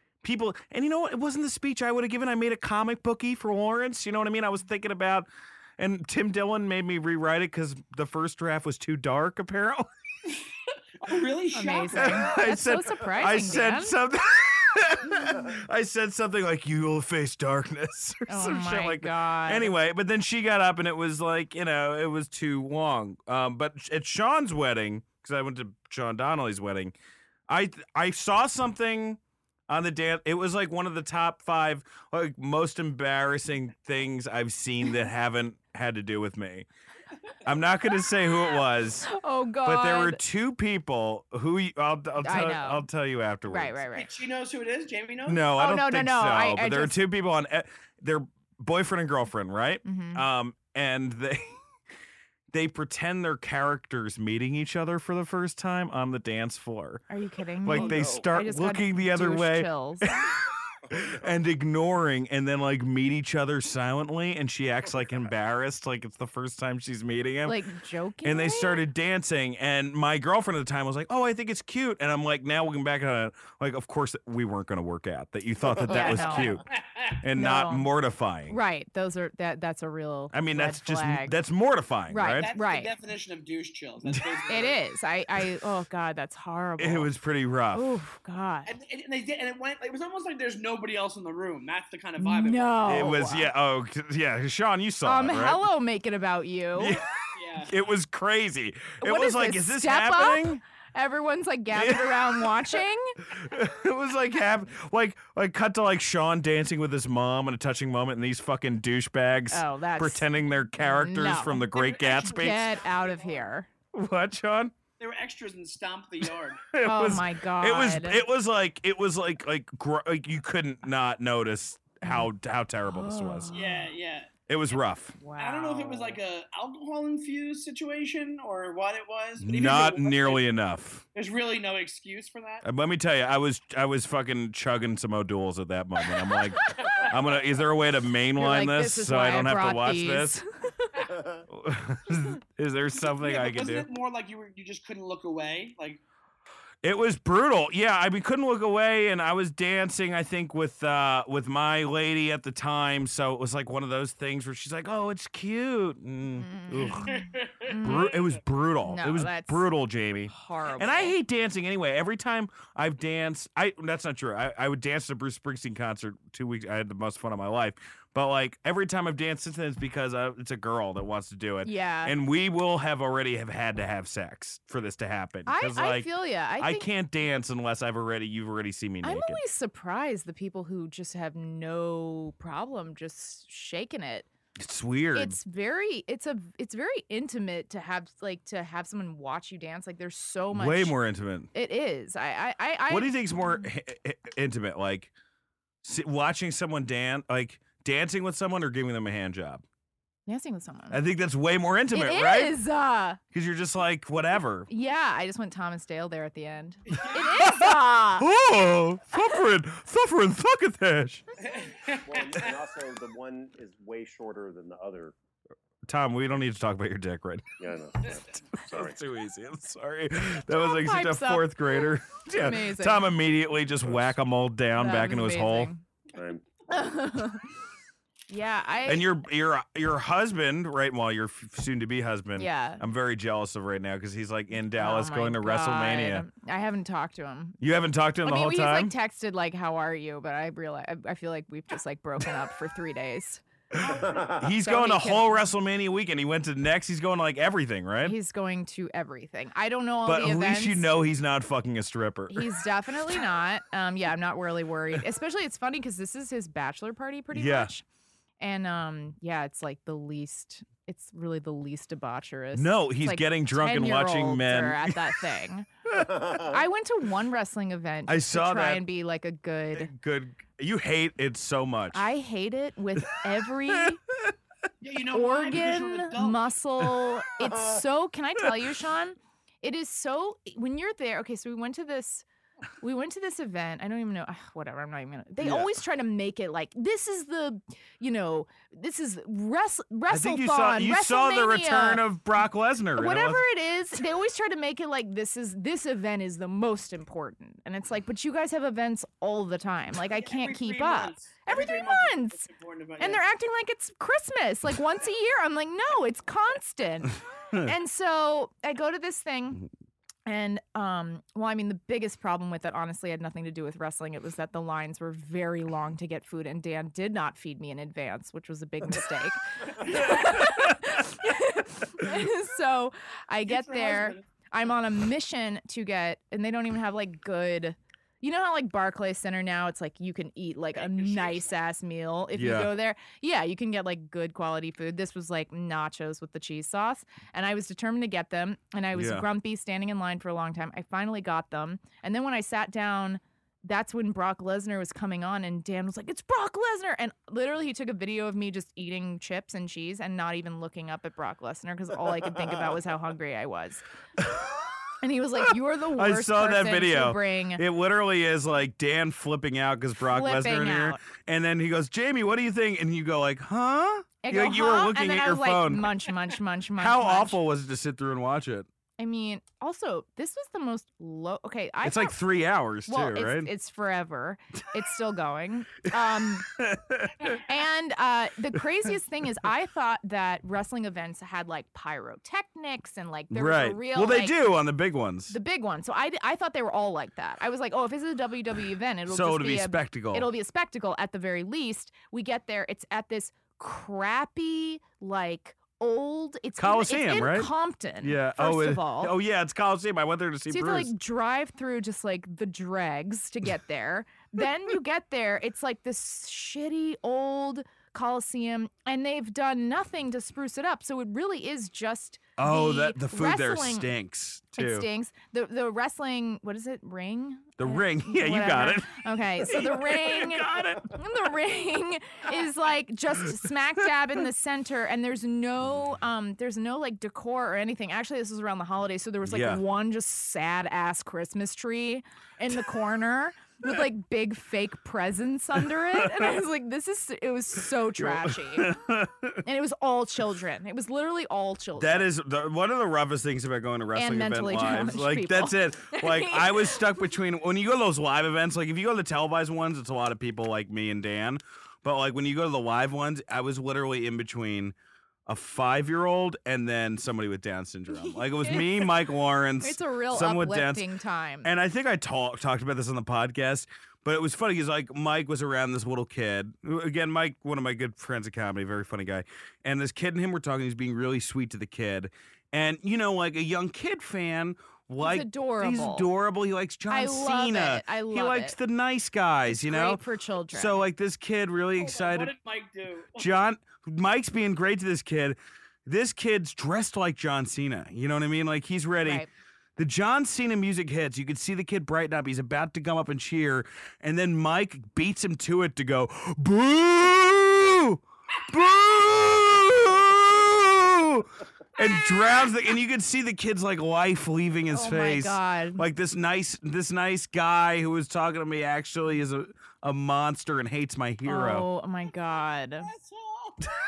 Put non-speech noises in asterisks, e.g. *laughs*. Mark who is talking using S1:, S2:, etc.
S1: people, and you know what? It wasn't the speech I would have given. I made a comic booky for Lawrence. You know what I mean? I was thinking about, and Tim Dillon made me rewrite it because the first draft was too dark. Apparently,
S2: Oh, really? Shocking.
S1: *laughs*
S3: Amazing.
S1: I
S3: That's so
S1: said-
S3: surprising.
S1: I said
S3: Dan.
S1: something. *laughs* I said something like "You will face darkness" or
S3: Oh
S1: some
S3: my
S1: shit like that.
S3: god.
S1: Anyway, but then she got up and it was like, you know, it was too long. Um, but at Sean's wedding, because I went to Sean Donnelly's wedding, I I saw something on the dance. It was like one of the top five like most embarrassing things I've seen
S3: *laughs*
S1: that haven't had to do with me. I'm not gonna say who it was,
S3: *laughs* Oh god.
S1: but there were two people who y- I'll I'll
S3: I
S1: tell,
S3: know.
S1: I'll tell you afterwards.
S3: right, right, right.
S2: She knows who it is. Jamie knows.
S1: No, I
S3: Oh,
S1: don't
S3: no, no,
S1: think
S3: no,
S1: so.
S3: I-
S1: but
S3: I
S1: there
S3: just-
S1: are two people on. eh, They're boyfriend and girlfriend, right?
S3: Mm-hmm.
S1: Um, and they *laughs* they pretend they're characters meeting each other for the first time on the dance floor.
S3: Are you kidding me?
S1: Like they
S2: no.
S3: I
S1: start
S3: Oh, just had
S1: looking the other *laughs*
S3: douche *laughs*
S1: way
S3: Chills.
S1: and ignoring, and then like meet each other silently. And she acts like embarrassed, like it's the first time she's meeting him.
S3: like
S1: *laughs*
S3: joking.
S1: and they started dancing, and my girlfriend at the time was like, "Oh, I think it's cute," and I'm like, now looking back on it, like, of course we weren't going to work out. That you thought that that
S3: Yeah,
S1: was
S3: no.
S1: cute
S2: *laughs*
S1: and not
S3: No.
S1: mortifying.
S3: Right. Those are that. That's a real.
S1: I mean,
S3: red
S1: that's just
S3: flag.
S1: that's mortifying,
S3: Right,
S1: right?
S2: That's
S3: Right.
S2: the definition of douche
S1: *laughs*
S2: chills. That's basically
S3: It
S2: what
S3: is. I. I. Oh God, that's horrible.
S1: It was pretty rough.
S3: Oh God.
S2: And, and and they did, and it went. It was almost like there's nobody else in the room. That's the kind of vibe.
S3: No.
S1: It was yeah. Oh c- yeah, Sean, you saw
S3: Um.
S1: it, right?
S3: Hello, make it about you.
S1: *laughs* Yeah,
S2: It was. Yeah.
S1: it was crazy. It
S3: What
S1: was
S3: is
S1: like,
S3: this,
S1: is this
S3: Step Up?
S1: happening? *laughs*
S3: Everyone's like gathered around watching.
S1: it was like hap- like like cut to like Sean dancing with his mom in a touching moment, and these fucking douchebags
S3: Oh, that's
S1: pretending they're characters
S3: no.
S1: from The
S3: *laughs*
S1: Great Gatsby.
S3: Get out of here.
S1: What, Sean? *laughs*
S2: There were extras in Stomp the
S3: *gasps*
S2: Yard.
S1: It
S3: oh
S1: was
S3: my God.
S1: it was it was like it was like like, gr- like you couldn't not notice how how terrible this
S3: *gasps*
S1: was.
S2: yeah, yeah.
S1: It was rough.
S3: Wow.
S2: I don't know if it was like a alcohol infused situation or what it was. but even if it
S1: Not
S2: was,
S1: nearly enough.
S2: There's really no excuse for that.
S1: Uh, Let me tell you, I was I was fucking chugging some O'Douls at that moment. I'm like, I'm gonna. Is there a way to
S3: You're
S1: mainline
S3: like,
S1: this,
S3: is
S1: so I
S3: why
S1: don't have
S3: brought
S1: to watch
S3: these. *laughs*
S1: this? *laughs* is there something
S2: Yeah,
S1: I
S2: but
S1: can
S2: wasn't
S1: do?
S2: it more like you were you just couldn't look away? Like *laughs*
S1: It was brutal. Yeah, I mean, couldn't look away, and I was dancing. I think with uh, with my lady at the time, so it was like one of those things where she's like, "Oh, it's cute." And, ugh.
S3: *laughs* Mm.
S1: Bru- it
S2: *laughs*
S1: was brutal.
S3: No,
S1: it was
S3: that's-
S1: brutal, Jamie.
S3: Horrible.
S1: And I hate dancing anyway. Every time I've danced, I that's not true. I, I would dance at a Bruce Springsteen concert two weeks. I had the most fun of my life. But like every time I've danced since then, it's because I, it's a girl that wants to do it.
S3: Yeah.
S1: And we will have already have had to have sex for this to happen.
S3: I,
S1: 'Cause,
S3: I
S1: like,
S3: feel you. I,
S1: I
S3: think
S1: can't dance unless I've already you've already seen me
S3: I'm
S1: naked.
S3: always surprised the people who just have no problem just shaking it.
S1: it's weird.
S3: It's very it's a it's very intimate to have like to have someone watch you dance. Like there's so much
S1: way more intimate.
S3: It is. I I I, I
S1: what do you think's more h- h- intimate, like si- watching someone dance, like dancing with someone, or giving them a hand job?
S3: dancing with someone.
S1: I think that's way more
S3: Mm. It
S1: intimate, right?
S3: is, Uh,
S1: Because you're just like, whatever.
S3: yeah, I just went Thomas Dale there at the end.
S1: *laughs*
S3: it is. Uh,
S1: Oh, suffering, suffering, succotash.
S4: Well, you
S3: *laughs*
S4: can also the one is way shorter than the other.
S1: Tom, we don't need to talk about your dick right
S4: Yeah,
S3: *laughs*
S4: I know. yeah,
S1: now.
S4: Sorry.
S1: That's too easy. I'm sorry. That was like such a
S3: pipes up.
S1: fourth grader. yeah.
S3: Amazing.
S1: Tom immediately just whack a mole down
S3: That
S1: back
S3: was
S1: into his hole.
S3: amazing. *laughs*
S4: I'm-
S3: Yeah, I
S1: And your your your husband, right? Well, your f- soon-to-be husband.
S3: yeah.
S1: I'm very jealous of right now because he's like in Dallas
S3: Oh my
S1: going to WrestleMania.
S3: God. I haven't talked to him.
S1: You haven't talked to him
S3: I
S1: the
S3: mean,
S1: whole
S3: he's
S1: time.
S3: like texted like, "How are you?" But I realize I, I feel like we've just like broken up for three days.
S1: he's
S3: so
S1: going
S3: he
S1: a
S3: can-
S1: whole WrestleMania weekend. He went to next. He's going to like everything, *laughs* right?
S3: He's going to everything. I don't know all
S1: but
S3: the
S1: at
S3: events.
S1: least you know he's not fucking a stripper.
S3: He's definitely not. Um, yeah, I'm not really worried. Especially, it's funny because this is his bachelor party, pretty
S1: Yeah.
S3: much. And um, yeah, it's like the least. It's really the least debaucherous.
S1: no, he's
S3: like
S1: getting drunk and watching
S3: 10-year-olds
S1: men.
S3: are at that
S1: *laughs*
S3: thing. I went to one wrestling event.
S1: I
S3: just
S1: saw
S3: to try
S1: that.
S3: and be like a good.
S1: Good. You hate it so much.
S3: I hate
S1: *laughs*
S3: it with every
S2: Yeah, you know why? Because you're an
S3: organ,
S2: adult.
S3: muscle.
S1: *laughs*
S3: It's so. Can I tell you, Sean? It is so. When you're there, okay. So we went to this. We went to this event. I don't even know. ugh, Whatever. I'm not even gonna. They
S1: Yeah.
S3: always try to make it like this is the, you know, this is wrestle
S1: I
S3: wrestle
S1: think you saw you saw the return of Brock Lesnar. and it
S3: Whatever
S1: wasn't-
S3: it is, they always try to make it like this is this event is the most important, and it's like, but you guys have events all the time. Like I
S2: Every
S3: can't
S2: three
S3: keep up.
S2: months.
S3: Every three
S2: is
S3: months.
S2: what's important about-
S3: And
S2: yeah.
S3: they're acting like it's Christmas, like once a year. I'm like, no, it's constant.
S2: *laughs*
S3: and so I go to this thing. And um, well, I mean, the biggest problem with it, honestly, had nothing to do with wrestling. It was that the lines were very long to get food, and Dan did not feed me in advance, which was a
S2: *laughs*
S3: big mistake. *laughs* so I
S2: It's
S3: get
S2: her
S3: there.
S2: husband.
S3: I'm on a mission to get, and they don't even have like good. You know how like Barclay Center now, it's like you can eat like a
S2: Right, your Shake
S3: nice ass meal if
S1: Yeah.
S3: you go there. Yeah, you can get like good quality food. This was like nachos with the cheese sauce, and I was determined to get them. And I was
S1: Yeah.
S3: grumpy, standing in line for a long time. I finally got them, and then when I sat down, that's when Brock Lesnar was coming on, and Dan was like, "It's Brock Lesnar," and literally he took a video of me just eating chips and cheese and not even looking up at Brock Lesnar because all I could think about was how hungry I was. And he was
S1: *laughs*
S3: like, "You're the
S1: I
S3: worst."
S1: saw that
S3: person to
S1: video. *laughs*
S3: Bring
S1: It literally is like Dan flipping out because Brock Lesnar
S3: flipping
S1: in here,
S3: out.
S1: and then he goes, "Jamie, what do you think?" And you go like, "Huh?"
S3: I
S1: You're
S3: go,
S1: like, you were
S3: "Huh?"
S1: looking
S3: and then
S1: at
S3: I
S1: your
S3: was like,
S1: phone.
S3: Munch,
S1: *laughs*
S3: munch, munch, munch.
S1: How
S3: munch.
S1: awful was it to sit through and watch it?
S3: I mean, also, this was the most low. Okay, I.
S1: it's like
S3: thought-
S1: three hours
S3: well,
S1: too,
S3: it's,
S1: right?
S3: it's forever. It's still going.
S1: *laughs*
S3: Um, and uh, the craziest thing is, I thought that wrestling events had like pyrotechnics and like there was
S1: right.
S3: a real.
S1: well, they
S3: like,
S1: do on the big ones,
S3: The big one. So I, d- I thought they were all like that. I was like, oh, if this is a WWE event, it'll
S1: so
S3: just
S1: it'll be,
S3: be a
S1: spectacle.
S3: It'll be a spectacle at the very least. We get there, it's at this crappy, like old. It's in-
S1: Coliseum,
S3: it's in
S1: right?
S3: Compton.
S1: yeah.
S3: First
S1: oh, it- *laughs*
S3: of all.
S1: oh yeah, it's Coliseum. I went there to see
S3: so you have
S1: Bruce.
S3: to like drive through just like the dregs
S1: *laughs*
S3: to get there. then you get there, it's like this shitty old Coliseum, and they've done nothing to spruce it up. So it really is just
S1: oh,
S3: the
S1: that the food there
S3: wrestling-
S1: stinks
S3: it
S1: too.
S3: stinks. The the wrestling, what is it? Ring?
S1: The
S3: I-
S1: ring. *laughs* Yeah, you got
S3: whatever.
S1: it.
S3: Okay,
S1: *laughs*
S3: so the *laughs* ring, the ring is like just smack dab in the center, and there's no, um, there's no like decor or anything. Actually, this was around the holidays, so there was like
S1: Yeah.
S3: one just sad ass Christmas tree in the corner with like big fake presents under it, and I was like, this is, it
S1: *laughs*
S3: was so trashy, and it was all children. It was literally all children.
S1: That is the, one of the roughest things about going to wrestling event
S3: mentally
S1: lives.
S3: challenged
S1: Like
S3: people.
S1: that's
S3: *laughs*
S1: it. Like I was stuck between when you go to those live events. Like if you go to the televised ones, it's a lot of people like me and Dan. But like when you go to the live ones, I was literally in between a five-year-old and then somebody with Down syndrome. Like it was
S3: *laughs*
S1: me, Mike Lawrence,
S3: it's a real
S1: somewhat dense.
S3: uplifting time.
S1: and I think I talked talked about this on the podcast, but it was funny because like Mike was around this little kid. Again, Mike, one of my good friends in comedy, very funny guy. And this kid and him were talking. He's being really sweet to the kid, and you know, like a young kid fan, like
S3: adorable.
S1: He's adorable. He likes John
S3: I love
S1: Cena.
S3: it. I love
S1: he likes
S3: it.
S1: the nice guys. you know.
S3: Great Oh, for children.
S1: So like this kid really
S2: Hold on,
S1: excited.
S2: What did Mike do?
S1: John Mike's being great to this kid. This kid's dressed like John Cena. You know what I mean? Like he's ready.
S3: Right.
S1: The John Cena music hits. You can see the kid brighten up. He's about to come up and cheer, and then Mike beats him to it to go boo, boo, and drowns the. And you can see the kid's like life leaving his
S3: oh
S1: face.
S3: my god.
S1: Like this nice, this nice guy who was talking to me actually is a, a monster and hates my hero.
S3: Oh my god.
S2: That's all.